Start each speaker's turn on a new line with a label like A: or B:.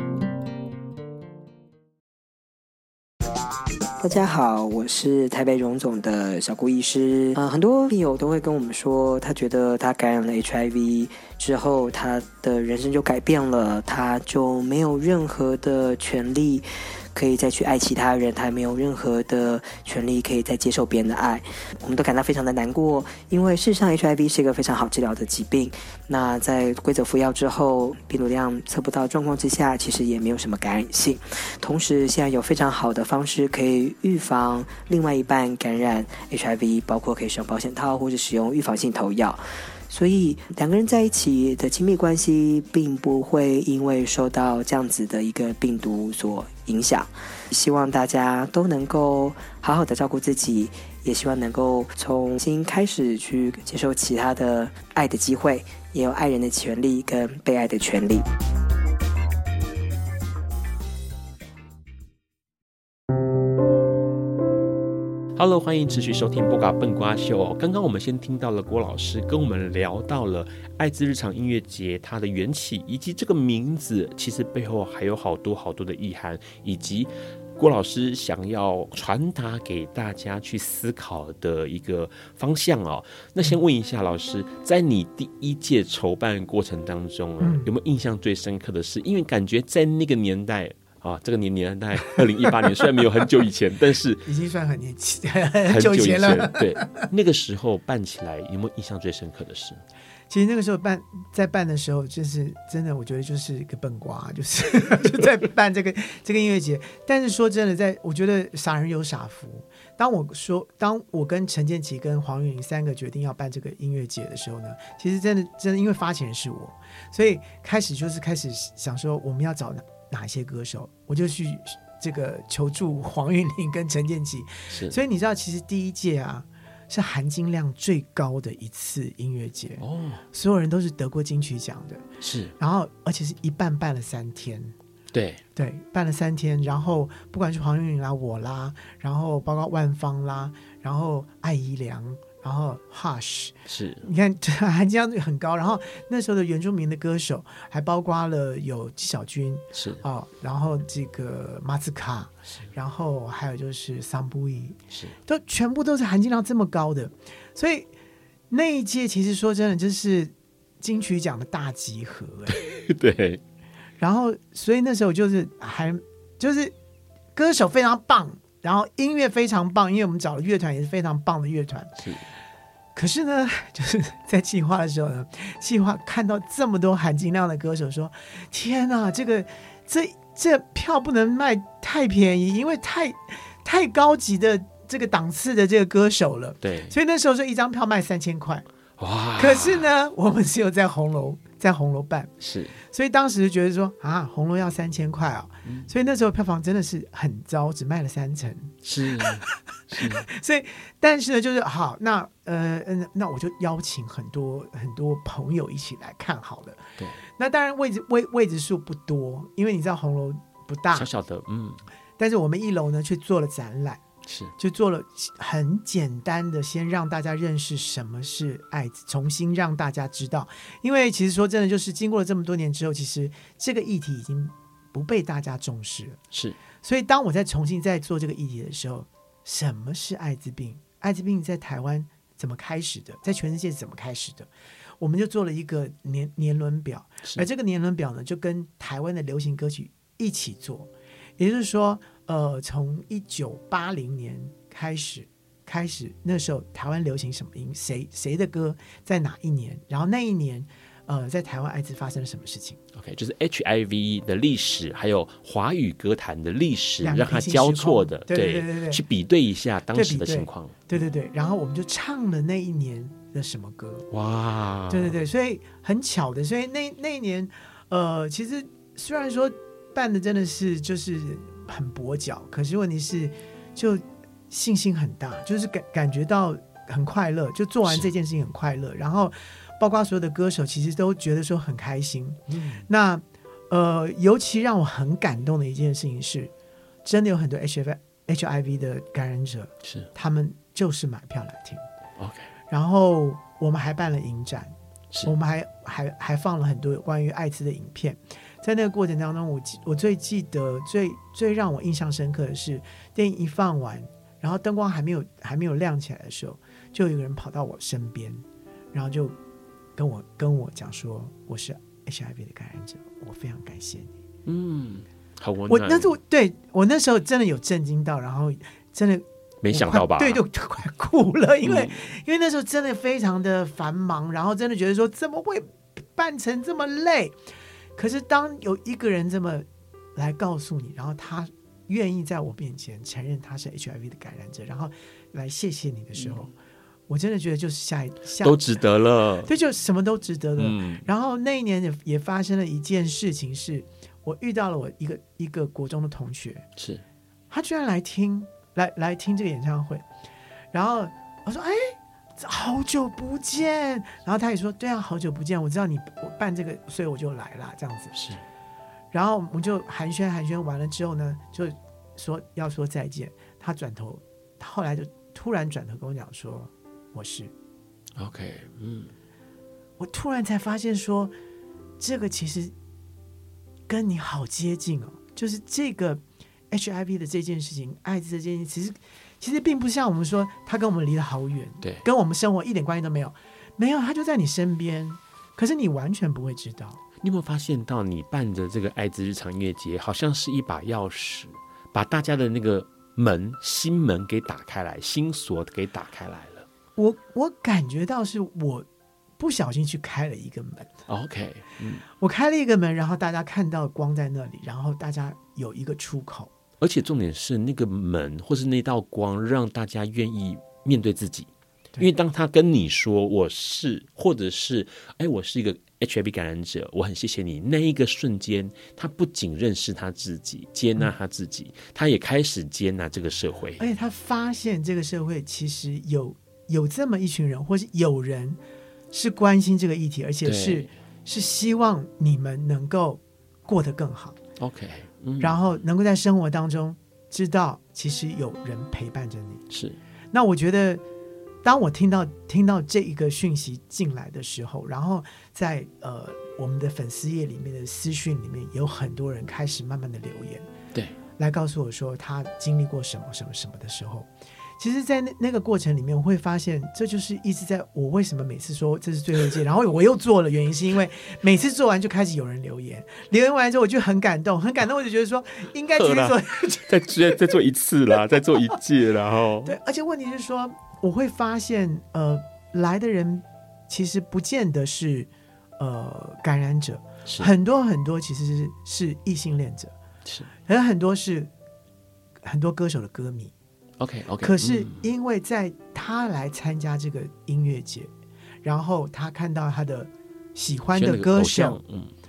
A: 大家好，我是台北荣总的小顾医师。呃，很多病友都会跟我们说，他觉得他感染了 HIV 之后，他的人生就改变了，他就没有任何的权利。可以再去爱其他人，他没有任何的权利可以再接受别人的爱，我们都感到非常的难过。因为事实上，HIV 是一个非常好治疗的疾病。那在规则服药之后，病毒量测不到状况之下，其实也没有什么感染性。同时，现在有非常好的方式可以预防另外一半感染 HIV，包括可以使用保险套或者使用预防性投药。所以两个人在一起的亲密关系，并不会因为受到这样子的一个病毒所影响。希望大家都能够好好的照顾自己，也希望能够重新开始去接受其他的爱的机会，也有爱人的权利跟被爱的权利。
B: Hello，欢迎持续收听《播嘎笨瓜秀》哦。刚刚我们先听到了郭老师跟我们聊到了爱滋日常音乐节它的缘起，以及这个名字其实背后还有好多好多的意涵，以及郭老师想要传达给大家去思考的一个方向哦。那先问一下老师，在你第一届筹办过程当中啊，有没有印象最深刻的事？因为感觉在那个年代。啊，这个年年代二零一八年，虽然没有很久以前，但是
C: 已经算很年轻，
B: 很 久以前了。对，那个时候办起来有没有印象最深刻的事？
C: 其实那个时候办在办的时候，就是真的，我觉得就是一个笨瓜，就是 就在办这个这个音乐节。但是说真的，在我觉得傻人有傻福。当我说，当我跟陈建奇跟黄韵玲三个决定要办这个音乐节的时候呢，其实真的真的因为发起人是我，所以开始就是开始想说我们要找哪。哪些歌手，我就去这个求助黄韵玲跟陈建奇。是，所以你知道，其实第一届啊是含金量最高的一次音乐节哦，所有人都是得过金曲奖的。
B: 是，
C: 然后而且是一办办了三天，
B: 对
C: 对，办了三天，然后不管是黄韵玲啦、我啦，然后包括万芳啦，然后艾怡良。然后 Hush
B: 是，
C: 你看含金量很高。然后那时候的原住民的歌手还包括了有纪晓君
B: 是
C: 啊、哦，然后这个马兹卡，然后还有就是桑布伊
B: 是，
C: 都全部都是含金量这么高的。所以那一届其实说真的，就是金曲奖的大集合。
B: 对。
C: 然后所以那时候就是还就是歌手非常棒，然后音乐非常棒，因为我们找的乐团也是非常棒的乐团。是。可是呢，就是在计划的时候呢，计划看到这么多含金量的歌手，说：“天哪，这个这这票不能卖太便宜，因为太太高级的这个档次的这个歌手了。”
B: 对，
C: 所以那时候说一张票卖三千块。
B: 哇！
C: 可是呢，我们只有在红楼。在红楼办。
B: 是，
C: 所以当时觉得说啊，红楼要三千块啊，嗯，所以那时候票房真的是很糟，只卖了三成。
B: 是，是。
C: 所以但是呢，就是好，那呃嗯，那我就邀请很多很多朋友一起来看好了。
B: 对，
C: 那当然位置位位置数不多，因为你知道红楼不大，
B: 小小的，嗯。
C: 但是我们一楼呢却做了展览，
B: 是
C: 就做了很简单的，先让大家认识什么是艾滋，重新让大家知道。因为其实说真的，就是经过了这么多年之后，其实这个议题已经不被大家重视了。
B: 是，
C: 所以当我在重新再做这个议题的时候，什么是艾滋病？艾滋病在台湾怎么开始的？在全世界怎么开始的？我们就做了一个年年轮表，而这个年轮表呢，就跟台湾的流行歌曲一起做。也就是说，呃，从一九八零年开始，开始那时候台湾流行什么音，谁谁的歌在哪一年，然后那一年，呃，在台湾艾滋发生了什么事情
B: ？OK，就是 HIV 的历史，还有华语歌坛的历史，让它交错的，
C: 对对对对对，
B: 去比对一下当时的情况。
C: 对对对，然后我们就唱了那一年的什么歌？
B: 哇，
C: 对对对，所以很巧的，所以那那一年，呃，其实虽然说。办的真的是就是很跛脚，可是问题是就信心很大，就是感感觉到很快乐，就做完这件事情很快乐。然后包括所有的歌手其实都觉得说很开心。嗯、那呃，尤其让我很感动的一件事情是，真的有很多 HIV HIV 的感染者，
B: 是
C: 他们就是买票来听。
B: OK，
C: 然后我们还办了影展，
B: 是
C: 我们还还还放了很多关于艾滋的影片。在那个过程当中，我记我最记得最最让我印象深刻的是，电影一放完，然后灯光还没有还没有亮起来的时候，就有一个人跑到我身边，然后就跟我跟我讲说：“我是 HIV 的感染者，我非常感谢你。”
B: 嗯，好温暖。
C: 我那时候对我那时候真的有震惊到，然后真的
B: 没想到吧？
C: 对，就快哭了，因为、
B: 嗯、
C: 因为那时候真的非常的繁忙，然后真的觉得说怎么会办成这么累。可是，当有一个人这么来告诉你，然后他愿意在我面前承认他是 HIV 的感染者，然后来谢谢你的时候，嗯、我真的觉得就是下一下
B: 都值得了，
C: 对，就什么都值得了。
B: 嗯、
C: 然后那一年也也发生了一件事情是，是我遇到了我一个一个国中的同学，
B: 是
C: 他居然来听来来听这个演唱会，然后我说：“哎。”好久不见，然后他也说：“对啊，好久不见，我知道你我办这个，所以我就来了，这样子。”
B: 是，
C: 然后我们就寒暄寒暄完了之后呢，就说要说再见。他转头，他后来就突然转头跟我讲说：“我是。”
B: OK，嗯，
C: 我突然才发现说，这个其实跟你好接近哦，就是这个 HIV 的这件事情，艾滋的这件事情，其实。其实并不像我们说，他跟我们离得好远，
B: 对，
C: 跟我们生活一点关系都没有，没有，他就在你身边，可是你完全不会知道。
B: 你有没有发现到，你办着这个爱之日常音乐节，好像是一把钥匙，把大家的那个门、心门给打开来，心锁给打开来了。
C: 我我感觉到是我不小心去开了一个门。
B: OK，嗯，
C: 我开了一个门，然后大家看到光在那里，然后大家有一个出口。
B: 而且重点是那个门，或是那道光，让大家愿意面对自己。因为当他跟你说我是，或者是哎，我是一个 HIV 感染者，我很谢谢你。那一个瞬间，他不仅认识他自己，接纳他自己，嗯、他也开始接纳这个社会。
C: 而且他发现这个社会其实有有这么一群人，或是有人是关心这个议题，而且是是希望你们能够过得更好。
B: OK。
C: 然后能够在生活当中知道，其实有人陪伴着你。
B: 是，
C: 那我觉得，当我听到听到这一个讯息进来的时候，然后在呃我们的粉丝页里面的私讯里面，有很多人开始慢慢的留言，
B: 对，
C: 来告诉我说他经历过什么什么什么的时候。其实，在那那个过程里面，我会发现，这就是一直在我为什么每次说这是最后一届，然后我又做了，原因是因为每次做完就开始有人留言，留言完之后我就很感动，很感动，我就觉得说应该继续做，
B: 再再再做一次啦，再做一届，然后
C: 对，而且问题是说，我会发现，呃，来的人其实不见得是呃感染者，
B: 是。
C: 很多很多其实是是异性恋者，
B: 是，
C: 还有很多是很多歌手的歌迷。
B: OK OK，
C: 可是因为在他来参加这个音乐节，嗯、然后他看到他的喜欢的歌手，嗯，